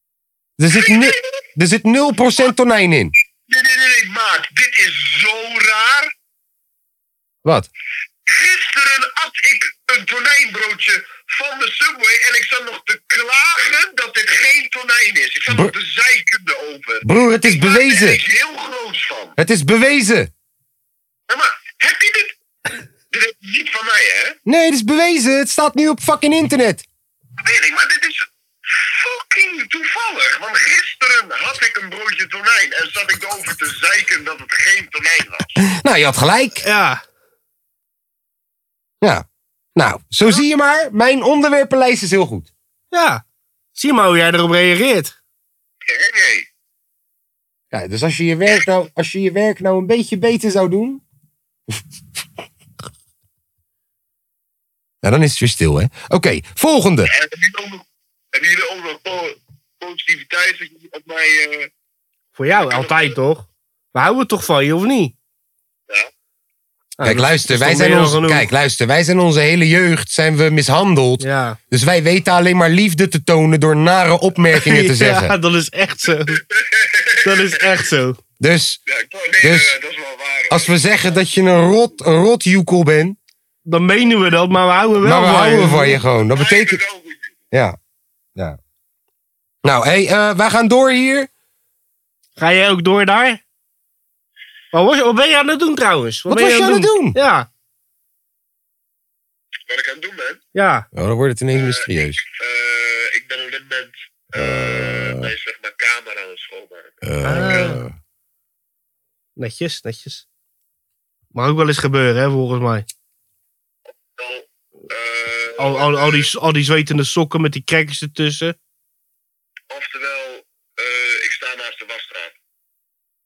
Er zit, ni- er zit 0% tonijn in. Nee, nee, nee, nee, maat, dit is zo raar. Wat? Gisteren at ik een tonijnbroodje van de Subway en ik zat nog te klagen dat dit geen tonijn is. Ik zat Bro- nog te zeiken over. Broer, het is Ik maak er bewezen. iets heel groots van. Het is bewezen. Hé, maar heb je dit? dit is niet van mij, hè? Nee, het is bewezen. Het staat nu op fucking internet. Weet ik, maar dit is fucking toevallig. Want gisteren had ik een broodje tonijn en zat ik erover te zeiken dat het geen tonijn was. Nou, je had gelijk. Ja, Ja. Nou, zo zie je maar. Mijn onderwerpenlijst is heel goed. ja. Zie maar hoe jij erop reageert. Nee, nee. Ja, dus als je je werk nou, als je je werk nou een beetje beter zou doen... Ja, dan is het weer stil, hè? Oké, volgende. En hebben jullie ook nog- hebben jullie ook nog po- positiviteit dat jullie op mij... eh, Voor jou altijd, toch? We houden toch van je, of niet? Ja. Nou, Kijk, dat luister, is toch wij zijn meer dan onze, genoeg. kijk, luister, wij zijn onze hele jeugd zijn we mishandeld. Ja. Dus wij weten alleen maar liefde te tonen door nare opmerkingen te Ja, zeggen. dat is echt zo. Dat is echt zo. Dus ja, ik- nee, Dus- eh, dat is wel waar. als we zeggen dat je een rot, een rotjoekel bent, Dan menen we dat, maar we houden wel maar we van houden van je gewoon. Dat Maar ik betekent, ben wel goed. ja. ja. Nou, hey, eh, wij gaan door hier. Ga jij ook door daar? Wat, was, wat ben je aan het doen trouwens? Wat ben was je aan het doen? Ja, Wat ik aan het doen ben, ja. Oh, dan wordt het ineens mysterieus. eh, ik ben op dit moment eh bij zeg maar camera aan het schoonmaken. Eh. Ah. Netjes, netjes. Mag ook wel eens gebeuren, hè, volgens mij. Nou, eh, Al, al, al, die, al die zwetende sokken met die crackers ertussen. Oftewel, eh, ik sta naast de wasstraat.